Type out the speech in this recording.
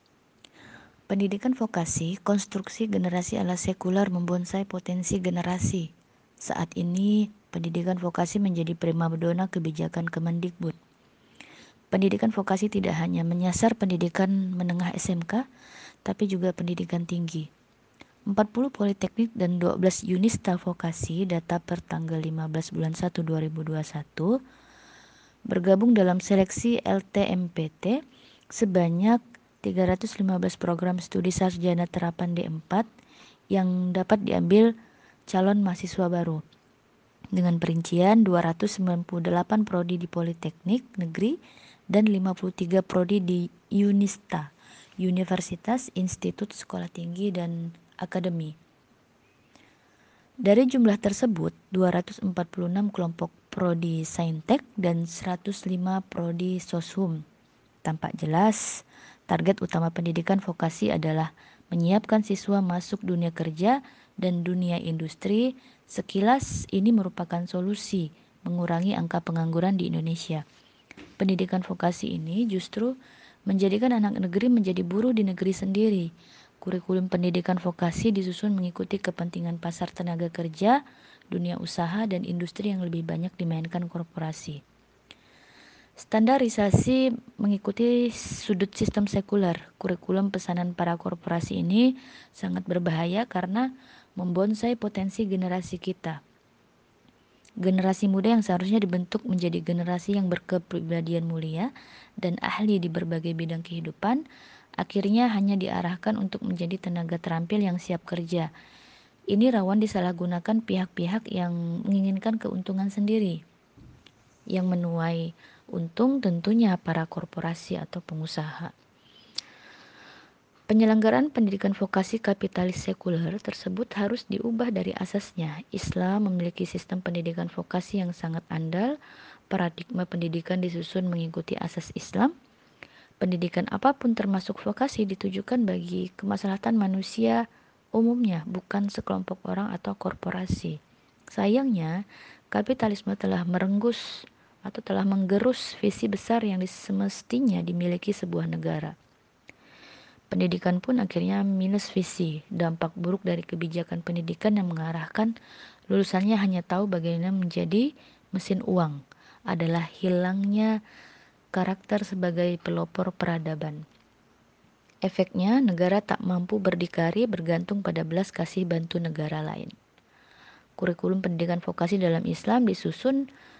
Pendidikan vokasi, konstruksi generasi ala sekular membonsai potensi generasi. Saat ini, pendidikan vokasi menjadi primadona kebijakan Kemendikbud. Pendidikan vokasi tidak hanya menyasar pendidikan menengah SMK, tapi juga pendidikan tinggi. 40 politeknik dan 12 unista vokasi data per tanggal 15 bulan 1 2021 bergabung dalam seleksi LTMPT sebanyak 315 program studi sarjana terapan D4 yang dapat diambil calon mahasiswa baru dengan perincian 298 prodi di Politeknik Negeri dan 53 prodi di Unista, Universitas, Institut Sekolah Tinggi dan Akademi. Dari jumlah tersebut, 246 kelompok prodi Saintek dan 105 prodi Soshum. Tampak jelas, target utama pendidikan vokasi adalah menyiapkan siswa masuk dunia kerja dan dunia industri. Sekilas ini merupakan solusi mengurangi angka pengangguran di Indonesia. Pendidikan vokasi ini justru menjadikan anak negeri menjadi buruh di negeri sendiri Kurikulum pendidikan vokasi disusun mengikuti kepentingan pasar tenaga kerja, dunia usaha, dan industri yang lebih banyak dimainkan korporasi. Standarisasi mengikuti sudut sistem sekuler. Kurikulum pesanan para korporasi ini sangat berbahaya karena membonsai potensi generasi kita. Generasi muda yang seharusnya dibentuk menjadi generasi yang berkepribadian mulia dan ahli di berbagai bidang kehidupan akhirnya hanya diarahkan untuk menjadi tenaga terampil yang siap kerja. Ini rawan disalahgunakan pihak-pihak yang menginginkan keuntungan sendiri. Yang menuai untung tentunya para korporasi atau pengusaha. Penyelenggaraan pendidikan vokasi kapitalis sekuler tersebut harus diubah dari asasnya. Islam memiliki sistem pendidikan vokasi yang sangat andal, paradigma pendidikan disusun mengikuti asas Islam, Pendidikan apa pun termasuk vokasi ditujukan bagi kemaslahatan manusia umumnya, bukan sekelompok orang atau korporasi. Sayangnya, kapitalisme telah merenggus atau telah menggerus visi besar yang semestinya dimiliki sebuah negara. Pendidikan pun akhirnya minus visi, dampak buruk dari kebijakan pendidikan yang mengarahkan lulusannya hanya tahu bagaimana menjadi mesin uang adalah hilangnya karakter sebagai pelopor peradaban. Efeknya, negara tak mampu berdikari bergantung pada belas kasih bantu negara lain. Kurikulum pendidikan vokasi dalam Islam disusun